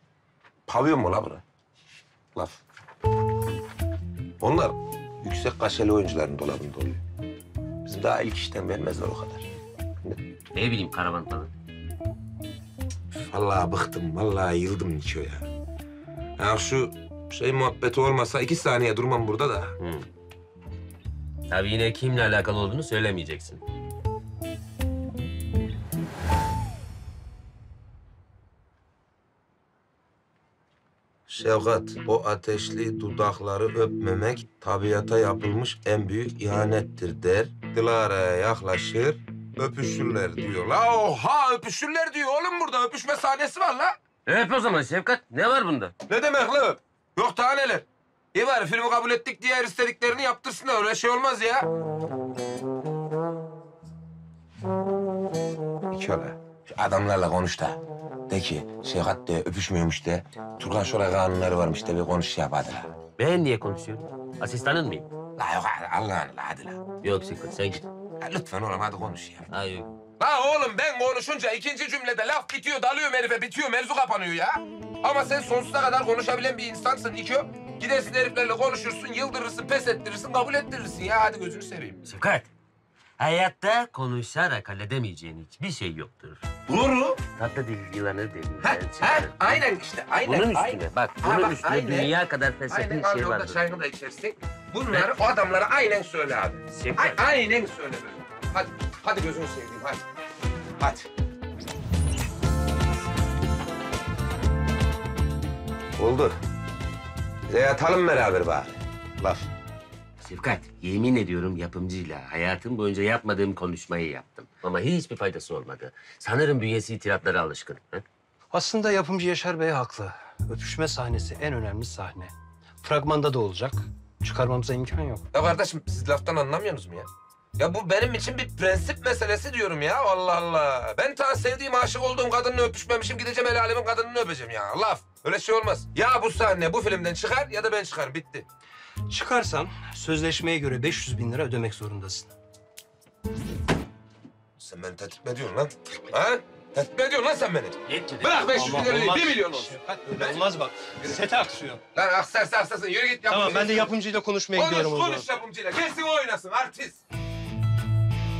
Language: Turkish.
Pavyon mu la bura? Laf. Onlar yüksek kaşeli oyuncuların dolabında oluyor. Bizim daha ilk işten vermezler o kadar. Ne bileyim karavan falan. Vallahi bıktım, vallahi yıldım Niko ya. Ya şu şey muhabbeti olmasa iki saniye durmam burada da. Hı. Tabii yine kimle alakalı olduğunu söylemeyeceksin. Şevkat, o ateşli dudakları öpmemek tabiata yapılmış en büyük ihanettir der. Dilara'ya yaklaşır, öpüşürler diyor. La oha öpüşürler diyor oğlum burada. Öpüşme sahnesi var la. Öp o zaman Şefkat. Ne var bunda? Ne demek la öp? Yok daha neler. İyi bari filmi kabul ettik diye her istediklerini yaptırsınlar. Öyle şey olmaz ya. Ola. Şu adamlarla konuş da. De ki Şevkat de öpüşmüyormuş de. Turgan Şoray kanunları varmış de bir konuş şey yap hadi la. Ben niye konuşuyorum? Asistanın mıyım? La yok Allah'ın la hadi la. Yok Şefkat sen git. Ya lütfen oğlum hadi konuş ya. Hayır. La oğlum ben konuşunca ikinci cümlede laf bitiyor, dalıyor herife, bitiyor, mevzu kapanıyor ya. Ama sen sonsuza kadar konuşabilen bir insansın Niko. Gidersin heriflerle konuşursun, yıldırırsın, pes ettirirsin, kabul ettirirsin ya. Hadi gözünü seveyim. Şefkat. Hayatta konuşarak halledemeyeceğin hiçbir şey yoktur. Doğru. Tatlı dil yılanı Ha, deliğinden ha, çıkar. aynen işte, aynen. Bunun üstüne aynen. bak, Ha, bunun bak, üstüne aynen. dünya kadar Aynen, felsefi al şey orada vardır. çayını da içersin. Bunları o adamlara aynen söyle abi. Şefkat. Ay, aynen söyle böyle. Hadi, hadi gözünü seveyim, hadi. Hadi. Oldu. Bize yatalım beraber bari. Laf. Şefkat, yemin ediyorum yapımcıyla hayatım boyunca yapmadığım konuşmayı yaptım. Ama hiçbir faydası olmadı. Sanırım bünyesi itiratlara alışkın. Hı? Aslında yapımcı Yaşar Bey haklı. Öpüşme sahnesi en önemli sahne. Fragmanda da olacak. Çıkarmamıza imkan yok. Ya kardeşim siz laftan anlamıyorsunuz mu ya? Ya bu benim için bir prensip meselesi diyorum ya. Allah Allah. Ben ta sevdiğim, aşık olduğum kadınla öpüşmemişim. Gideceğim el alemin kadınını öpeceğim ya. Laf. Öyle şey olmaz. Ya bu sahne bu filmden çıkar ya da ben çıkarım. Bitti. Çıkarsan sözleşmeye göre 500 bin lira ödemek zorundasın. Sen beni tehdit mi ediyorsun lan? Ha? Tehdit mi ediyorsun lan sen beni? Yetmedi. Bırak 500 bin lirayı. olmaz. Bir milyon olsun. Şefkat olmaz bak. Sete aksıyor. Lan aksarsa aksarsın. Yürü git Tamam ben de yapımcıyla konuşmaya Konuş, gidiyorum o zaman. konuş yapımcıyla. Gelsin oynasın artist.